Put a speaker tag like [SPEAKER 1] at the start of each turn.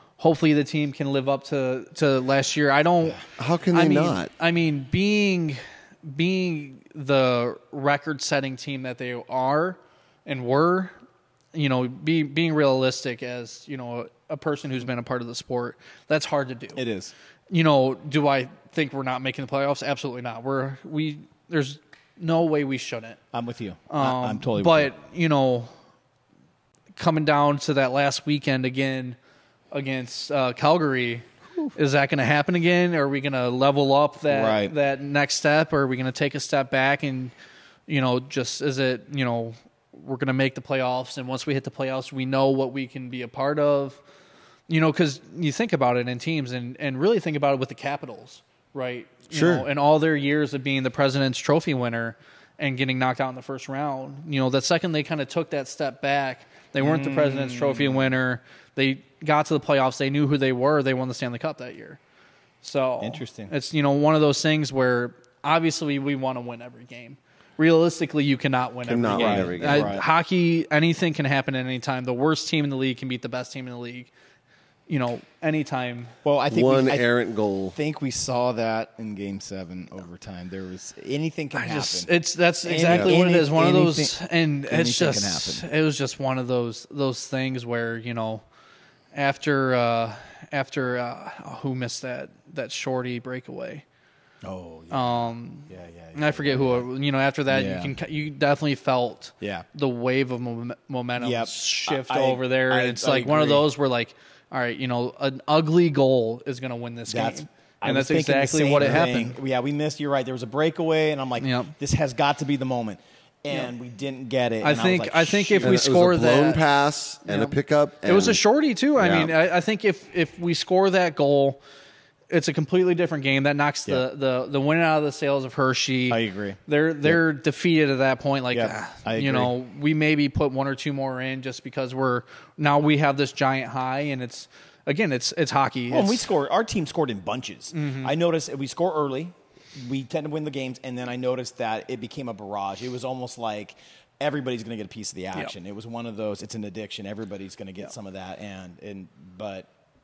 [SPEAKER 1] hopefully the team can live up to to last year. I don't.
[SPEAKER 2] How can they
[SPEAKER 1] I mean,
[SPEAKER 2] not?
[SPEAKER 1] I mean, being being the record-setting team that they are and were, you know, be, being realistic as you know a person who's been a part of the sport, that's hard to do.
[SPEAKER 3] It is.
[SPEAKER 1] You know, do I think we're not making the playoffs? Absolutely not. We're we there's no way we shouldn't. Um,
[SPEAKER 3] I'm with you. I, I'm totally. with
[SPEAKER 1] But you know, coming down to that last weekend again against uh, Calgary, is that going to happen again? Are we going to level up that
[SPEAKER 3] Right.
[SPEAKER 1] that next step, or are we going to take a step back and you know just is it you know we're going to make the playoffs, and once we hit the playoffs, we know what we can be a part of. You know, because you think about it in teams, and and really think about it with the Capitals, right? You
[SPEAKER 2] Sure.
[SPEAKER 1] know, and all their years of being the President's Trophy winner and getting knocked out in the first round. You know, the second they kind of took that step back, they weren't the President's Trophy winner. They got to the playoffs. They knew who they were. They won the Stanley Cup that year. So
[SPEAKER 3] Interesting.
[SPEAKER 1] It's you know one of those things where obviously we want to win every game. Realistically, you cannot win
[SPEAKER 2] Cannot win
[SPEAKER 1] every game.
[SPEAKER 2] every game.
[SPEAKER 1] I-
[SPEAKER 3] Right.
[SPEAKER 1] Hockey, anything can happen at any time. The worst team in the league can beat the best team in the league. You know, anytime.
[SPEAKER 3] you. Well, I think
[SPEAKER 2] One
[SPEAKER 3] we, I
[SPEAKER 2] errant goal.
[SPEAKER 3] think we saw that in Game Seven overtime. There was anything can
[SPEAKER 1] I
[SPEAKER 3] happen.
[SPEAKER 1] just it's that's
[SPEAKER 3] Any-
[SPEAKER 1] exactly what it
[SPEAKER 3] any-
[SPEAKER 1] is. One of those,
[SPEAKER 3] anything-
[SPEAKER 1] and it's
[SPEAKER 3] anything can
[SPEAKER 1] just
[SPEAKER 3] happen.
[SPEAKER 1] it was just one of those those things where you know after uh after uh who missed that that shorty breakaway.
[SPEAKER 3] oh yeah. Um, yeah, yeah, yeah.
[SPEAKER 1] And I forget who you know. After that,
[SPEAKER 3] Yeah.
[SPEAKER 1] you can you definitely felt
[SPEAKER 3] Yeah.
[SPEAKER 1] the wave of mom- momentum
[SPEAKER 3] Yep.
[SPEAKER 1] shift
[SPEAKER 3] I- I-
[SPEAKER 1] over there,
[SPEAKER 3] I-
[SPEAKER 1] and it's
[SPEAKER 3] I
[SPEAKER 1] like one of
[SPEAKER 3] agree.
[SPEAKER 1] those where like, all right, you know, an ugly goal is going to win this
[SPEAKER 3] That's
[SPEAKER 1] game,
[SPEAKER 3] I
[SPEAKER 1] and
[SPEAKER 3] was
[SPEAKER 1] that's
[SPEAKER 3] thinking the
[SPEAKER 1] exactly
[SPEAKER 3] same
[SPEAKER 1] what it
[SPEAKER 3] thing.
[SPEAKER 1] happened.
[SPEAKER 3] Yeah, we missed. You're right. There was a breakaway, and I'm like,
[SPEAKER 1] Yep.
[SPEAKER 3] this has got to be the moment, and we didn't get it.
[SPEAKER 1] I
[SPEAKER 3] and was
[SPEAKER 1] think
[SPEAKER 3] like,
[SPEAKER 1] I think if
[SPEAKER 2] And
[SPEAKER 3] shoot.
[SPEAKER 1] we
[SPEAKER 2] it was a
[SPEAKER 1] score
[SPEAKER 2] blown
[SPEAKER 1] that,
[SPEAKER 2] pass and a pickup.
[SPEAKER 1] It was a
[SPEAKER 2] and-
[SPEAKER 1] shorty too. I
[SPEAKER 2] Yeah.
[SPEAKER 1] mean, I, I think if if we score that goal, it's a completely different game. That knocks
[SPEAKER 3] Yeah.
[SPEAKER 1] the the the win out of the sails of Hershey.
[SPEAKER 3] I agree.
[SPEAKER 1] They're they're defeated at that point. Like,
[SPEAKER 3] Yep,
[SPEAKER 1] ah,
[SPEAKER 3] I
[SPEAKER 1] you
[SPEAKER 3] agree.
[SPEAKER 1] know, we maybe put one or two more in just because we're now we have this giant high and it's again, it's it's hockey.
[SPEAKER 3] Well, and we
[SPEAKER 1] It's-
[SPEAKER 3] scored. Our team scored in bunches.
[SPEAKER 2] Mm-hmm.
[SPEAKER 3] I noticed that we score early. We tend to win the games, and then I noticed that it became a barrage. It was almost like everybody's going to get a piece of the action. It was one of those. It's an addiction. Everybody's going to get some of that. And and but